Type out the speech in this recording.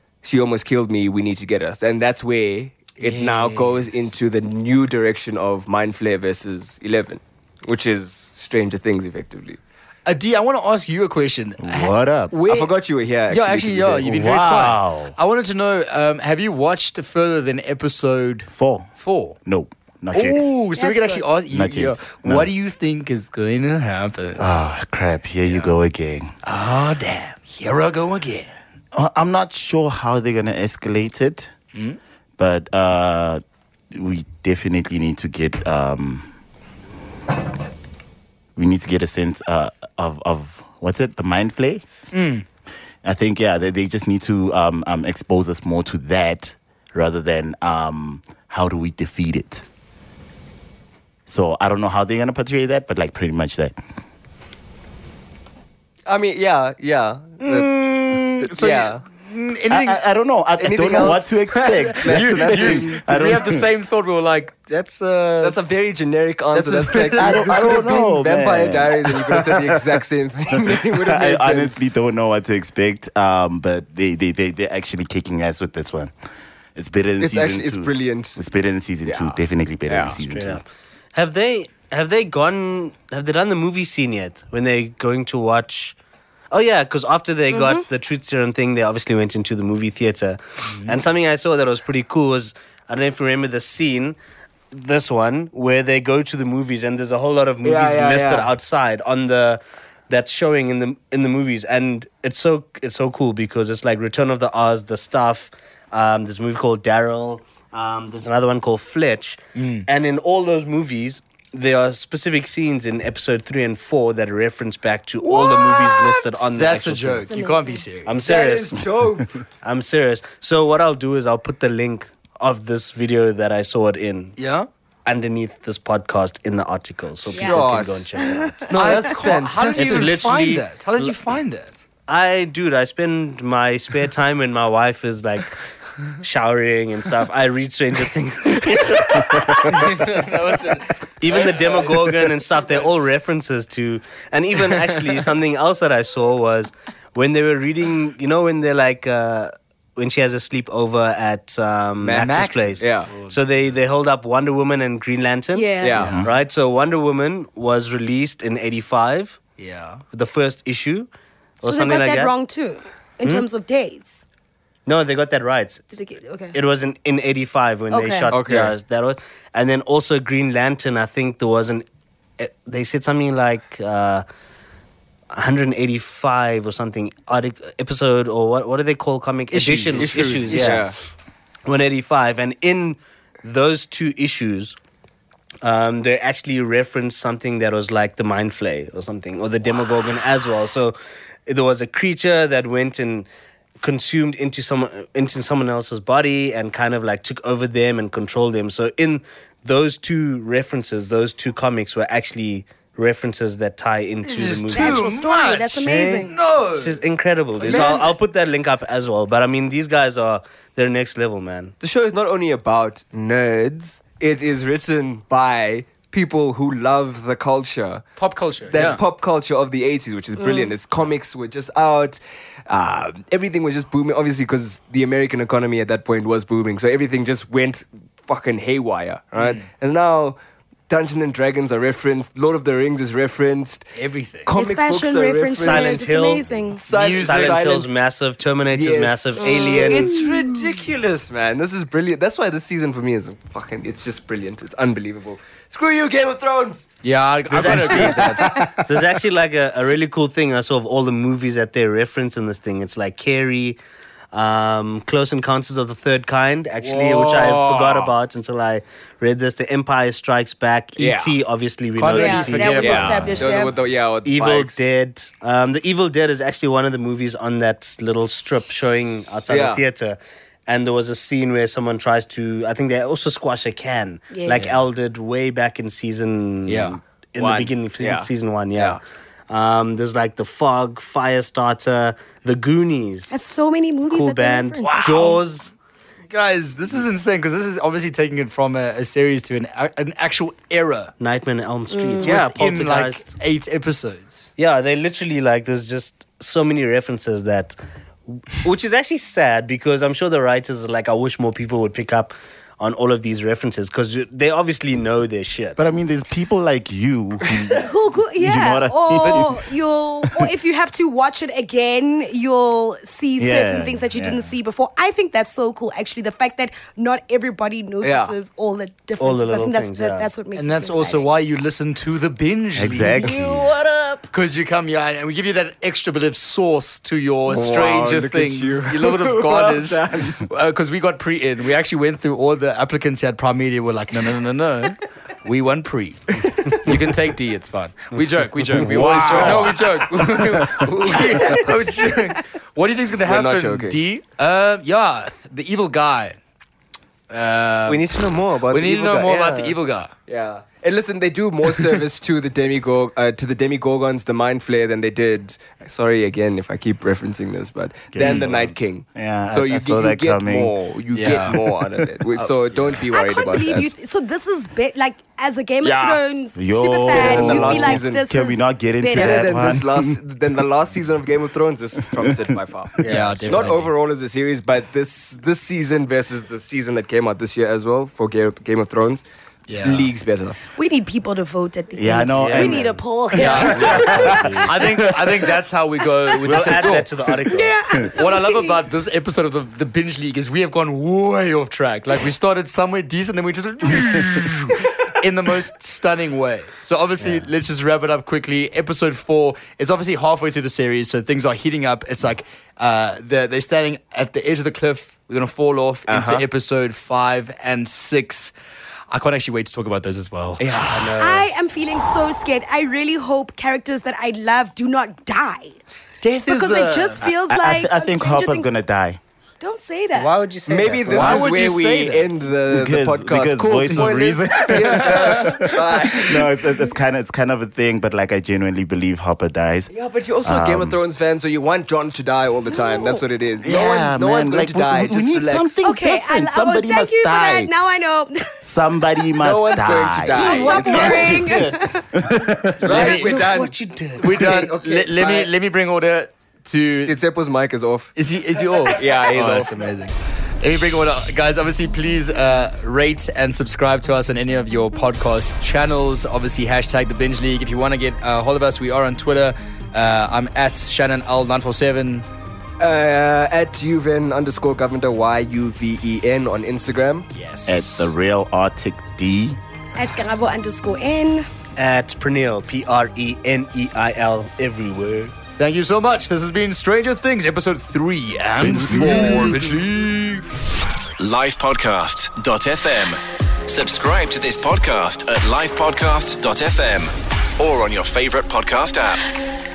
"She almost killed me. We need to get us." And that's where it now goes into the new direction of mind flare versus Eleven, which is Stranger Things, effectively. Adi, I want to ask you a question. What up? Where- I forgot you were here. Actually, yeah, actually, to be yeah, fair. you've been very quiet. I wanted to know, um, have you watched further than episode Four. four? No, not yet. Oh, so we That's can actually good. ask you, Not yeah, yet. No. what do you think is going to happen? Ah, crap. Here you go again. oh, damn. Here I go again. Uh, I'm not sure how they're gonna escalate it, Hmm? but uh, we definitely need to get um, we need to get a sense uh, of of what's it the mind play. Hmm. I think yeah, they, they just need to um, um, expose us more to that rather than um, how do we defeat it. So I don't know how they're gonna portray that, but like pretty much that. I mean, yeah, yeah. The- the- yeah. Mm, I, Anything? I, I don't know. I, I Anything don't know what else? to expect. you, That's you- the thing. I we don't- have the same thought. We were like, that's uh, That's a very generic answer. That's That's, a- like I don't- this I could have don't know, been Vampire man. Diaries, and you could have said the exact same thing. it would have I made sense. honestly don't know what to expect, um, but they, they, they, they're actually kicking ass with this one. It's better than It's season actually- two. it's brilliant. It's better than season two. Yeah. Definitely better Yeah. than season two. have they have they gone? Have they done the movie scene yet? When they're going to watch? Oh yeah, because after they Mm-hmm. got the truth serum thing, they obviously went into the movie theater. Mm-hmm. And something I saw that was pretty cool was I don't know if you remember the scene. This one where they go to the movies and there's a whole lot of movies yeah, listed yeah. outside on the that's showing in the in the movies and it's so it's so cool because it's like Return of the Oz, the stuff. Um, there's a movie called Daryl. Um, there's another one called Fletch, Mm. and in all those movies. There are specific scenes in episode three and four that reference back to all the movies listed on the. that's a actual joke. film. You can't be serious. I'm that serious. is dope. I'm serious. So what I'll do is I'll put the link of this video that I saw it in yeah? underneath this podcast in the article, so Yeah. people can Yes. go and check it out. No, I that's can't- How did you fantastic. even It's literally- find that? How did you find that? I, dude, I spend my spare time when my wife is like showering and stuff. I read Stranger Things. that was Even the Demogorgon and stuff, they're all references to. And even actually, something else that I saw was when they were reading, you know, when they're like, uh, when she has a sleepover at um, Ma- Max's Max? place. Yeah. So they, they hold up Wonder Woman and Green Lantern. Yeah. Yeah. Right? So Wonder Woman was released in 85, yeah. the first issue. So Or they something got like that, that. wrong too, in terms of dates. No, they got that right. Did they get okay? It was in, in 85 when they Okay. shot Okay. yeah, that was and then also Green Lantern I think there was an eh, they said something like uh 185 or something artic- episode or what what do they call comic Issues. edition Issues, issues yeah. 185 and in those two issues um, they actually referenced something that was like the mind flay or something, or the Demogorgon as well. So there was a creature that went and consumed into someone into someone else's body and kind of like took over them and controlled them. So in those two references, those two comics were actually references that tie into This the is movie. The actual story. much, That's eh? amazing. No. This is incredible. dude. So Let's- I'll, I'll put that link up as well. But I mean, these guys are they're next level, man. The show is not only about nerds, it is written by people who love the culture. Pop culture. That yeah. pop culture of the 80s, which is Mm. brilliant. Its comics were just out. Um, everything was just booming, obviously, because the American economy at that point was booming. So everything just went fucking haywire, right? Mm. And now Dungeons and Dragons are referenced, Lord of the Rings is referenced. Everything. His Comic books fashion are references. referenced. Silent it's Hill. amazing. Sil- Music. Silent, Silent Hill's massive, Terminator's Yes. Oh. Mm. massive, Alien. It's ridiculous, man. This is brilliant. That's why this season for me is fucking. It's just brilliant. It's unbelievable. Screw you, Game of Thrones. Yeah, I, I gotta agree with that. There's actually like a, a really cool thing I saw of all the movies that they reference in this thing. It's like Carrie, um, Close Encounters of the Third Kind, actually, which I Whoa. forgot about until I read this. The Empire Strikes Back, E.T. Obviously, we know Can't E Yeah, really that forget E.T. that was Yeah. established. Don't know yeah. what the- yeah, what Evil bikes. Dead. Um, the Evil Dead is actually one of the movies on that little strip showing outside Yeah. the theater. And there was a scene where someone tries to, I think they also squash a can, Yeah. like Al did way back in season, Yeah. in One. the beginning of se- Yeah. season one, yeah. Um, there's like the Fog, Firestarter, the Goonies, That's so many movies. cool that they band, reference. It's Jaws. Guys, this is insane because this is obviously taking it from a, a series to an, a- an actual era Nightmare on Elm Street, Mm. yeah, in like Poltergeist. eight episodes. Yeah, they literally like there's just so many references that, which is actually sad because I'm sure the writers are like, I wish more people would pick up on all of these references because they obviously know their shit. But I mean, there's people like you. who- Who could, You know yeah, what I or you'll, or if you have to watch it again, you'll see Yeah, certain things that you yeah. didn't see before. I think that's so cool. Actually, the fact that not everybody notices all the differences. I little think that's things, that, yeah. that's what makes. And it that's so also exciting. why you listen to the binge. exactly. Because you come here and we give you that extra bit of sauce to your Stranger look at Things, you. your little bit of goddess. Because we got pre in. We actually went through all the applicants who had Prime Media. We're like, no, no, no, no, no. We want pre. you can take D, it's fine. We joke, we joke. We always joke. No, we joke. we, we joke. What do you think's going to We're happen, not joking. D? Um, yeah, the evil guy. Um, We need to know more about. we the need to evil know guy. more yeah. about the evil guy. Yeah, and listen, they do more service to the demigorg uh, to the demigorgons, the mind flare, than they did. Sorry again if I keep referencing this, but than the Demigorgons. Night King. Yeah, so I- you, I get- saw you that get coming. Oh, more. You Yeah. get more out of it. We- So don't be worried I can't about believe that. you. Th- so this is be- like as a Game Yeah. of Thrones Yo. super fan, And the you'd last be like, season. this Can is we not get into better. that? than this one. last than the last season of Game of Thrones. This trumps it by far. Yeah, not definitely. overall as a series, but this this season versus the season that came out this year as well for Game, Game of Thrones, Yeah. leagues better. We need people to vote at the Yeah, I end. know, We and- need a poll. I think I think that's how we go with we'll the add oh. that to the article. What I love about this episode of the, the binge league is we have gone way off track. Like we started somewhere decent, then we just in the most stunning way. So obviously, let's just wrap it up quickly. Episode four is obviously halfway through the series, so things are heating up. It's like uh, they're, they're standing at the edge of the cliff. We're gonna fall off into episode five and six. I can't actually wait to talk about those as well. I am feeling so scared. I really hope characters that I love do not die. Death is uh, Because a, it just feels uh, I, I like th- I think Stranger Hopper's Things- gonna die. Don't say that. Why would you say Maybe that? this Why is would you where we say that? end the, Because- the podcast. because cool, voice of spoilers. reason. Yes, guys. Bye. No, it's, it's, it's kind of it's kind of a thing, but like I genuinely believe Hopper dies. Yeah, but you're also a Um, Game of Thrones fan, so you want John to die all the time. That's what it is. No, one, no one's going like, to we- die. We, we Just need relax. something Okay, I, I different. will Somebody thank must you die. for that. Now I know. Somebody must one's die. going to die. Stop It's worrying. Right, We're done. What you did. We're done. Okay, okay, let, let me bye. let me bring order to Itzepo's mic is off. Is he is he off? Yeah, he's oh, uh, That's off. amazing. Let me bring one up. Guys, obviously, please uh, rate and subscribe to us on any of your podcast channels. Obviously, hashtag the Binge League. If you want to get a hold of us, we are on Twitter. Uh, I'm at Shannon L947. Uh, at Uven underscore governor Y U V E N on Instagram. Yes. At the real Arctic D. At Garabo underscore N. At Preneel, P R E N E I L, everywhere. Thank you so much. This has been Stranger Things, episode 3 and 4. Binge League. livepodcasts.fm. Subscribe to this podcast at lifepodcasts.fm or on your favorite podcast app.